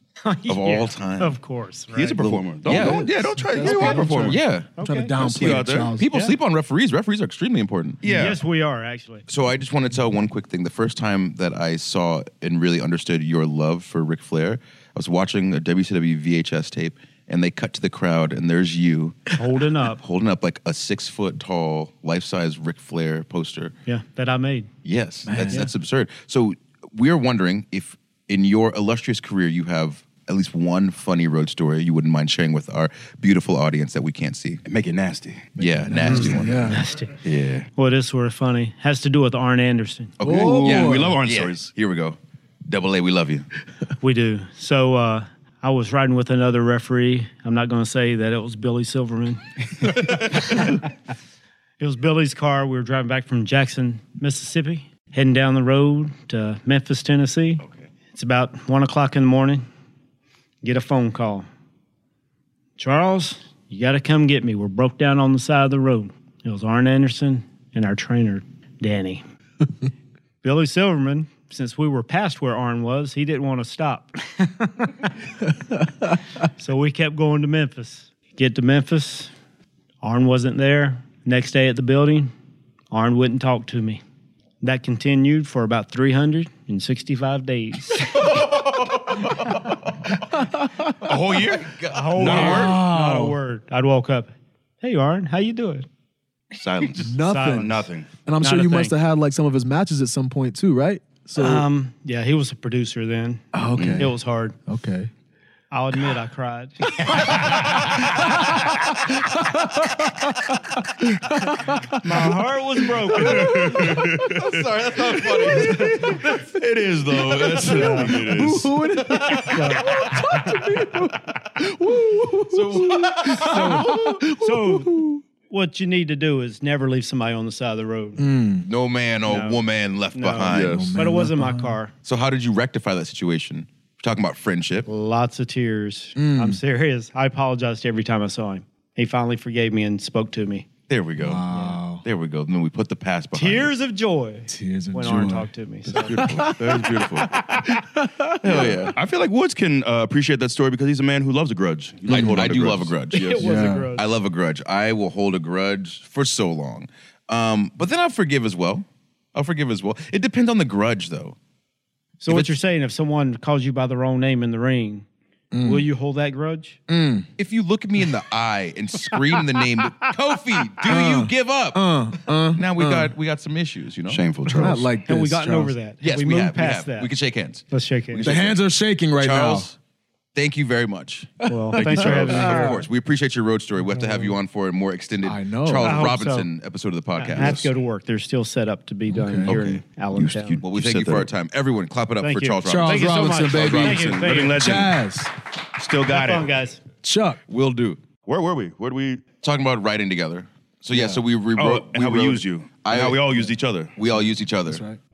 of all time. Of course. Right? He's a performer. Don't, Yeah. don't, yeah, don't try. That's Yeah, you are a good. performer. Yeah. Yeah, I'm trying to you downplay out it, there. Charles. people sleep on referees. Referees are extremely important. Yeah. Yes, we are actually. So I just want to tell one quick thing. The first time that I saw and really understood your love for Ric Flair, I was watching a WCW VHS tape, and they cut to the crowd, and there's you Holding up. holding up like a six foot tall life size Ric Flair poster. Yeah, that I made. Yes, that's that's absurd. So we're wondering if in your illustrious career you have at least one funny road story you wouldn't mind sharing with our beautiful audience that we can't see. Make it nasty. yeah, nasty one. Yeah. Nasty. Yeah. Well, this sort of funny. Has to do with Arn Anderson. Okay. Oh. yeah, We love orange yeah. stories. Here we go. Double A, we love you. We do. So uh, I was riding with another referee. I'm not going to say that it was Billy Silverman. it was Billy's car. We were driving back from Jackson, Mississippi, heading down the road to Memphis, Tennessee. It's about one o'clock in the morning. Get a phone call. Charles, you got to come get me. We're broke down on the side of the road. It was Arn Anderson and our trainer, Danny. Billy Silverman, since we were past where Arn was, he didn't want to stop. so we kept going to Memphis. Get to Memphis. Arn wasn't there. Next day at the building, Arn wouldn't talk to me. That continued for about 365 days. A whole year? Not a word. I'd walk up, "Hey Arn, how you doing?" Silence. Nothing. Silence. Nothing. And I'm Not sure a you must thing. have had like some of his matches at some point too, right? So Um, yeah, he was a producer then. oh, okay, It was hard. okay. I'll admit I cried. My heart was broken. Sorry, that's not funny. it is though. That's it is. Who would- So what you need to do is never leave somebody on the side of the road. No man or woman left No. behind. Yes. But it wasn't my car. So how did you rectify that situation? We're talking about friendship. Lots of tears. I'm serious. I apologized every time I saw him. He finally forgave me and spoke to me. There we go. There we go. And then we put the past behind. Tears of joy Tears of when joy. Arn talked to me. So. Beautiful. That is beautiful. Hell Oh, yeah. I feel like Woods can uh, appreciate that story because he's a man who loves a grudge. You I, like holding Mm-hmm. I on to do grudges. love a grudge. It Yes. was Yeah. a gross. I love a grudge. I will hold a grudge for so long. Um, but then I'll forgive as well. I'll forgive as well. It depends on the grudge though. So what you're saying, if someone calls you by the wrong name in the ring, will you hold that grudge? If you look me in the eye and scream the name Kofi, do you give up? now we got we got some issues, you know. Shameful, Not Charles. like Have we this, gotten Charles. over that? Have Yes, we, we, moved have, past we have. that. We can shake hands. Let's shake hands. The hands are shaking right Charles, thank you very much. Well, thanks for having me Of here. Uh, course, we appreciate your road story. We have to have you on for a more extended I know. Charles I hope Uh, Robinson episode of the I podcast. have to go to work. There's still set up to be done here in Allentown. Well, we You thank said you for that. our time. Everyone, clap it up Thank for you. Charles Charles Robinson. Thank you so Robinson, much. baby. Thank Robinson, you. Thank living you. now. legend. Jazz, Still got Come on, it. guys. Chuck. Will do. Where were we? Where did we? Talking about writing together. So yeah, so we rewrote Oh, and we how we wrote- used you. I- and how we all used each other. We all used each other. That's right.